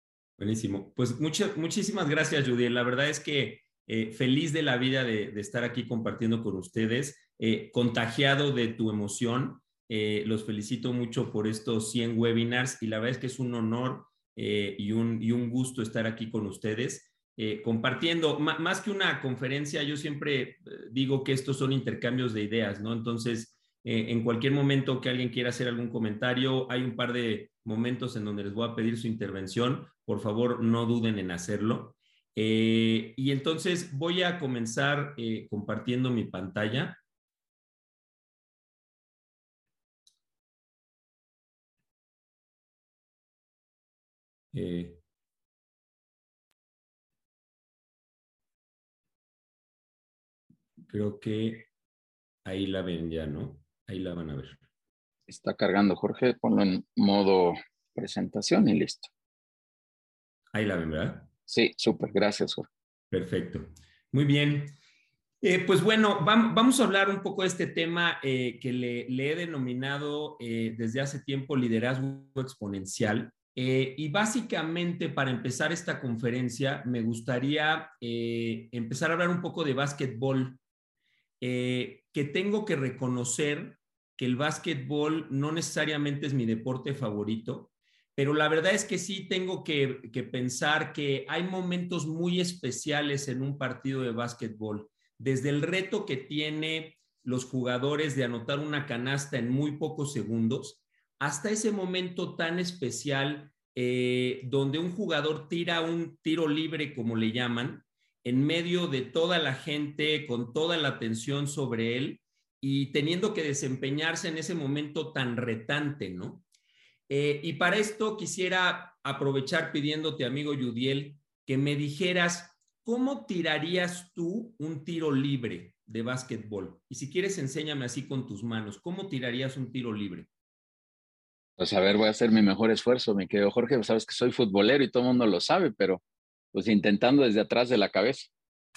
Buenísimo. Pues muchísimas gracias, Judy. La verdad es que eh, feliz de la vida de, estar aquí compartiendo con ustedes, eh, contagiado de tu emoción. Eh, los felicito mucho por estos 100 webinars y la verdad es que es un honor y un, y, un, gusto estar aquí con ustedes. Compartiendo, más que una conferencia, yo siempre digo que estos son intercambios de ideas, ¿no? Entonces, eh, en cualquier momento que alguien quiera hacer algún comentario, hay un par de momentos en donde les voy a pedir su intervención. Por favor, no duden en hacerlo. Eh, y entonces voy a comenzar eh, compartiendo mi pantalla. Creo que ahí la ven ya, ¿no? Ahí la van a ver. Está cargando, Jorge. Ponlo en modo presentación y listo. Ahí la ven, ¿verdad? Sí, súper. Gracias, Jorge. Perfecto. Muy bien. Eh, pues bueno, vamos a hablar un poco de este tema eh, que le, he denominado eh, desde hace tiempo liderazgo exponencial. y básicamente para empezar esta conferencia me gustaría empezar a hablar un poco de básquetbol eh, que tengo que reconocer que el básquetbol no necesariamente es mi deporte favorito, pero la verdad es que sí tengo que, pensar que hay momentos muy especiales en un partido de básquetbol, desde el reto que tiene los jugadores de anotar una canasta en muy pocos segundos, hasta ese momento tan especial eh, donde un jugador tira un tiro libre, como le llaman, en medio de toda la gente, con toda la atención sobre él y teniendo que desempeñarse en ese momento tan retante, ¿no? Eh, y para esto quisiera aprovechar pidiéndote, amigo Yudiel, que me dijeras cómo tirarías tú un tiro libre de básquetbol. Y si quieres, enséñame así con tus manos, ¿cómo tirarías un tiro libre? Pues a ver, voy a hacer mi mejor esfuerzo, mi querido Jorge. Sabes que soy futbolero y todo el mundo lo sabe, pero pues intentando desde atrás de la cabeza.